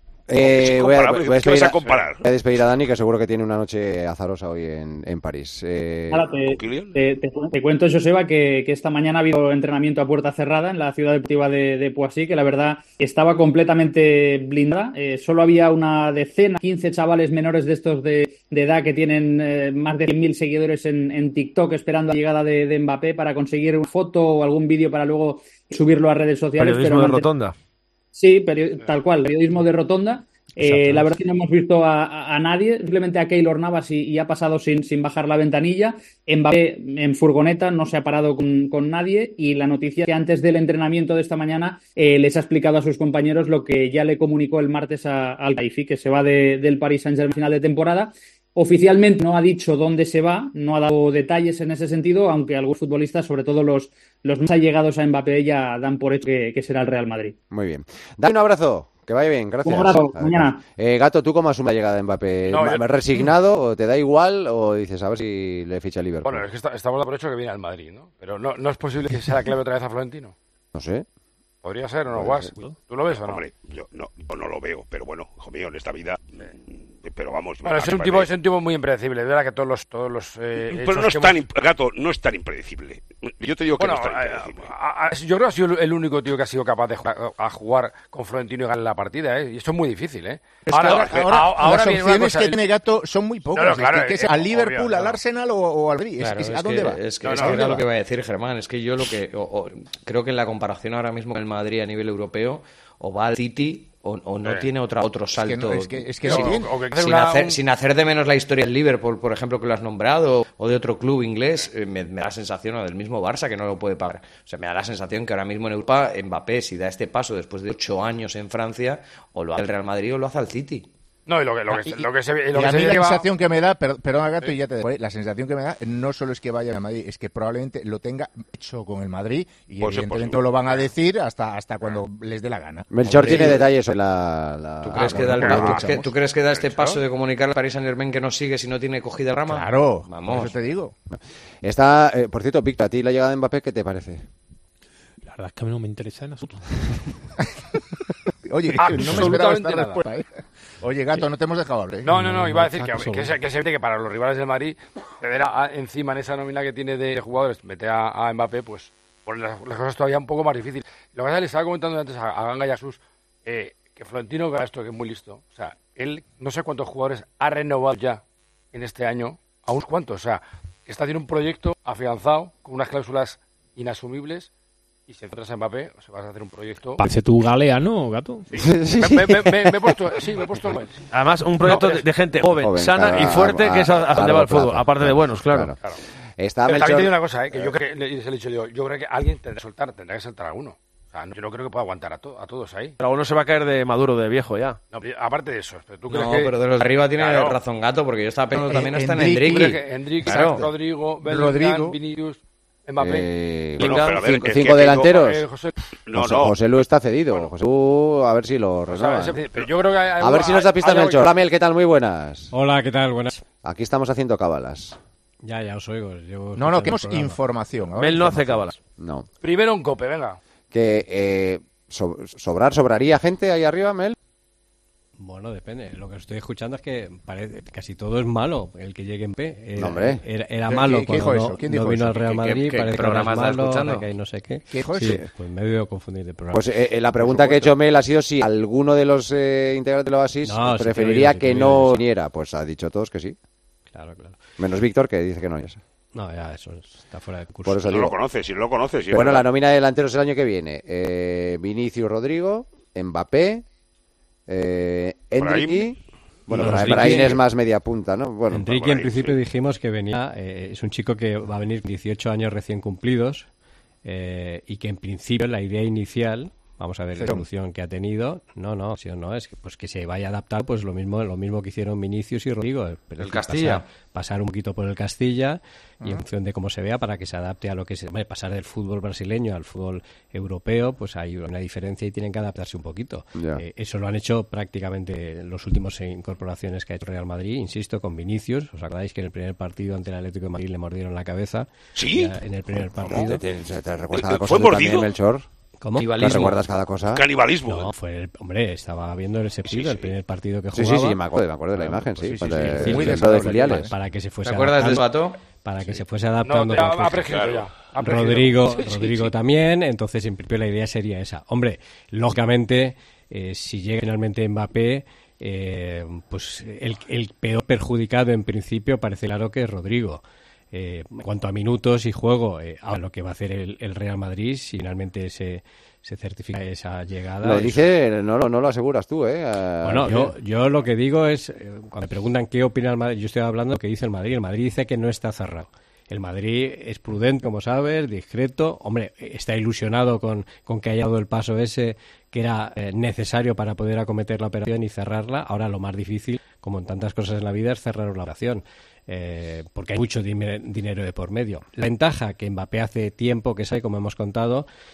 Eh, Es voy, a, incomparable, voy a ¿qué vas despedir a a, comparar? voy a despedir a Dani, que seguro que tiene una noche azarosa hoy en, en París. Eh, Ahora te, te- te cu- te cuento, Joseba, que, que esta mañana ha habido entrenamiento a puerta cerrada en la ciudad deportiva de, de Poissy, que la verdad estaba completamente blindada. Eh, solo había una decena, 15 chavales menores de estos de, de edad que tienen eh, más de 100.000 seguidores en, en TikTok esperando la llegada de, de Mbappé para conseguir una foto o algún vídeo para luego subirlo a redes sociales. Periodismo pero de manten- rotonda. Sí, peri- tal cual, periodismo de rotonda. Eh, Exactamente. la verdad es que no hemos visto a, a- a nadie, simplemente a Keylor Navas y, y ha pasado sin, sin bajar la ventanilla. Mbappé en furgoneta no se ha parado con, con nadie y la noticia es que antes del entrenamiento de esta mañana eh, les ha explicado a sus compañeros lo que ya le comunicó el martes a- al Caifi, que se va de- del Paris Saint-Germain final de temporada. Oficialmente no ha dicho dónde se va, no ha dado detalles en ese sentido, aunque algunos futbolistas, sobre todo los, los más allegados a Mbappé, ya dan por hecho que- que será el Real Madrid. Muy bien. Dani, un abrazo. Que vaya bien, gracias. Un abrazo, A ver, mañana. eh, Gato, ¿tú cómo asumes la llegada de Mbappé? No, yo- ¿Ma- ¿Resignado o te da igual o dices a ver si le ficha el Liverpool? Bueno, es que está- estamos dando por hecho que viene al Madrid, ¿no? Pero no, no es posible que sea la clave otra vez a Florentino. No sé. Podría ser, ¿o ¿no, Puede Guas? ser. Pues, ¿Tú lo ves o no? Hombre, yo no, yo no lo veo, pero bueno, hijo mío, en esta vida. eh, Pero vamos. Bueno, es un, tipo, es un tipo muy impredecible. Es verdad que todos los... Todos los eh, Pero hechos no es que tan hemos- imp- gato, no es tan impredecible. Yo te digo que Bueno, no es tan a- impredecible. a- a- Ah, yo creo que ha sido el único tío que ha sido capaz de jugar, a jugar con Florentino y ganar la partida, ¿eh? Y esto es muy difícil, ¿eh? Es que ahora, ahora- las viene una opciones cosa, que el- tiene Gato son muy pocas. No, no, Es que- claro, que es eh, al obvio, Liverpool, al claro. Arsenal o, o al Madrid. Es- Claro, es- ¿A es dónde que- va? Es que, No, es que era no, ¿a dónde lo que va? iba a decir Germán. Es que yo lo que o- o- creo que en la comparación ahora mismo con el Madrid a nivel europeo, o va al City o, o no Sí. tiene otra, otro que salto. no, es que- es que sin, no tiene. O que hacer sin una- hacer, un- sin hacer de menos la historia del Liverpool, por ejemplo, que lo has nombrado, o de otro club inglés, eh, me, me da la sensación, o del mismo Barça, que no lo puede pagar. O sea, me da la sensación que ahora mismo en Europa, Mbappé, si da este paso después de ocho años en Francia, o lo hace el Real Madrid o lo hace al City. No, y lo que, lo que, lo que se ve- Y lo que a se mí la lleva- sensación que me da, per- perdona Gato, Sí. y ya te dejo, ¿eh? la sensación que me da no solo es que vaya a Madrid, es que probablemente lo tenga hecho con el Madrid y Por evidentemente supuesto. lo van a decir hasta, hasta cuando les dé la gana. Melchor Hombre, tiene yo- detalles sobre la, la- Ah, ¿Tú crees, que da el- la- tú crees que- tú crees que da este paso de comunicar al Paris Saint Germain que no sigue si no tiene cogida rama? Claro, vamos. eso te digo. Está, eh, por cierto, Víctor, ¿a ti la llegada de Mbappé qué te parece? La verdad es que a mí no me interesa en absoluto. Oye, no me esperaba esta respuesta. ¿eh? Oye, Gato, no te hemos dejado hablar. ¿eh? No, no, no, iba a decir que, que, se, que se ve que para los rivales del Madrid, tener a- a- encima en esa nómina que tiene de jugadores, meter a, a Mbappé, pues por las, las cosas todavía un poco más difíciles. Lo que pasa es que le estaba comentando antes a, a Ganga y a Sus, eh, que Florentino gana esto, que es muy listo. O sea, él no sé cuántos jugadores ha renovado ya en este año, a unos cuantos. O sea, está haciendo un proyecto afianzado con unas cláusulas inasumibles y si entras a Mbappé, o sea, vas a hacer un proyecto... Parece tu galeano, gato. Me, me- me- me he puesto, sí, me he puesto... Además, un proyecto No, de, de gente joven, Joven, sana claro, y fuerte, a- que es a, a a donde va el largo fútbol, plazo, aparte de buenos, claro. Está Melchor. Pero también te digo una cosa, ¿eh? que yo creo que, le- se lo he dicho yo, yo creo que alguien tendrá que soltar, tendrá que soltar a alguno. O sea, no- yo no creo que pueda aguantar a, to- a todos ahí. Pero uno se va a caer de maduro, de viejo ya. No, pero aparte de eso, pero tú crees No, que... pero de los de arriba tiene Claro. razón Gato, porque yo estaba pensando también hasta en Endrick. Endrick, ¿tú crees que Endrick, Claro. Rodrigo, Rodrigo. Rodrigo, Vinicius, Mbappé, Eh, Bellingham, bueno, pero a ver, cinco- cinco cinco delanteros. eh, José- José, José Lu está cedido. José Lu, a ver si lo renuevan. ¿sabes? Pero yo creo que hay- A ver si nos da hay- pista hay algo Melchor. que- Hola, Mel, ¿qué tal? Muy buenas. Hola, ¿qué tal? Buenas. Aquí estamos haciendo cábalas. Ya, ya os oigo. llevo No, no, escuchando queremos el programa. información. ahora Mel no hace información. cábalas. No. Primero un cope, venga. Que eh, so- sobrar, sobraría gente ahí arriba, Mel. Bueno, depende. Lo que estoy escuchando es que parece, casi todo es malo. El que llegue en P era, No, hombre. era, era ¿Qué- malo qué- qué dijo cuando no- eso? ¿Quién no dijo vino eso? al Real ¿Qué- Madando qué- qué parece que programa ahora es estás malo, escuchando? ahora que hay no sé qué. ¿Qué dijo Sí, eso? Pues me veo confundir de programa. Pues eh, eh, la pregunta que ha hecho Mel ha sido si alguno de los eh, integrantes del Oasis No, sí te preferiría oigo, sí te que oigo, no sí. viniera. Pues ha dicho todos que sí. Claro, claro. Menos Víctor, que dice que no. ya sé. No, ya, eso está fuera de curso. Por eso no digo. lo conoces, si no lo conoces. sí, Bueno, es la verdad. nómina de delanteros el año que viene. Eh, Vinicius Rodrigo, Mbappé, eh, Enrique. Bueno, Y para Enrique- Brahim es más media punta, ¿no? Bueno, Enrique, en principio dijimos que venía, eh, es un chico que va a venir 18 años recién cumplidos eh, y que en principio la idea inicial, vamos a ver la Cero. evolución que ha tenido, no, no, sí o no, es que, pues que se vaya a adaptar, pues lo mismo, lo mismo que hicieron Vinicius y Rodrigo. eh, pero El que Castilla. Pasar, pasar un poquito por el Castilla y en función de cómo se vea para que se adapte a lo que se hombre, pasar del fútbol brasileño al fútbol europeo, pues hay una diferencia y tienen que adaptarse un poquito. Ya. Eh, eso lo han hecho prácticamente los últimos incorporaciones que ha hecho Real Madrid, insisto, con Vinicius. ¿Os acordáis que en el primer partido ante el Atlético de Madrid le mordieron la cabeza? Sí. Ya En el primer partido. ¿Te, te- te recuerdas cada Eh, cosa ¿fue tú mordido? también, Melchor? ¿Cómo? ¿Te recuerdas cada cosa? Eh, No, fue el, hombre, estaba viendo ese partido, el primer partido que Sí, jugaba. pues sí, sí, me acuerdo, me acuerdo de la imagen, sí, cuando el- Muy el desagradable. de filiales. Para que se fuese ¿Te acuerdas de adaptando- Bato? Para que se fuese adaptando. No, ya, con- ha pregido Claro. ya, ha pregido. Rodrigo, Sí, sí, Rodrigo sí. también, entonces en principio la idea sería esa. Hombre, lógicamente, eh, si llega finalmente Mbappé, eh, pues el, el peor perjudicado en principio parece claro que es Rodrigo. Eh, en cuanto a minutos y juego, eh, ahora lo que va a hacer el, el Real Madrid, si finalmente se, se certifica esa llegada. Lo es- dice, no, lo- no lo aseguras tú, ¿eh? Ah, bueno, bien. yo, yo lo que digo es, eh, cuando me preguntan qué opina el Madrid, yo estoy hablando de lo que dice el Madrid. El Madrid dice que no está cerrado. El Madrid es prudente, como sabes, discreto. Hombre, está ilusionado con, con que haya dado el paso ese que era eh, necesario para poder acometer la operación y cerrarla. Ahora lo más difícil, como en tantas cosas en la vida, es cerrar una operación. eh, porque hay mucho dime- dinero de por medio. La ventaja que Mbappé hace tiempo que sabe, como hemos contado,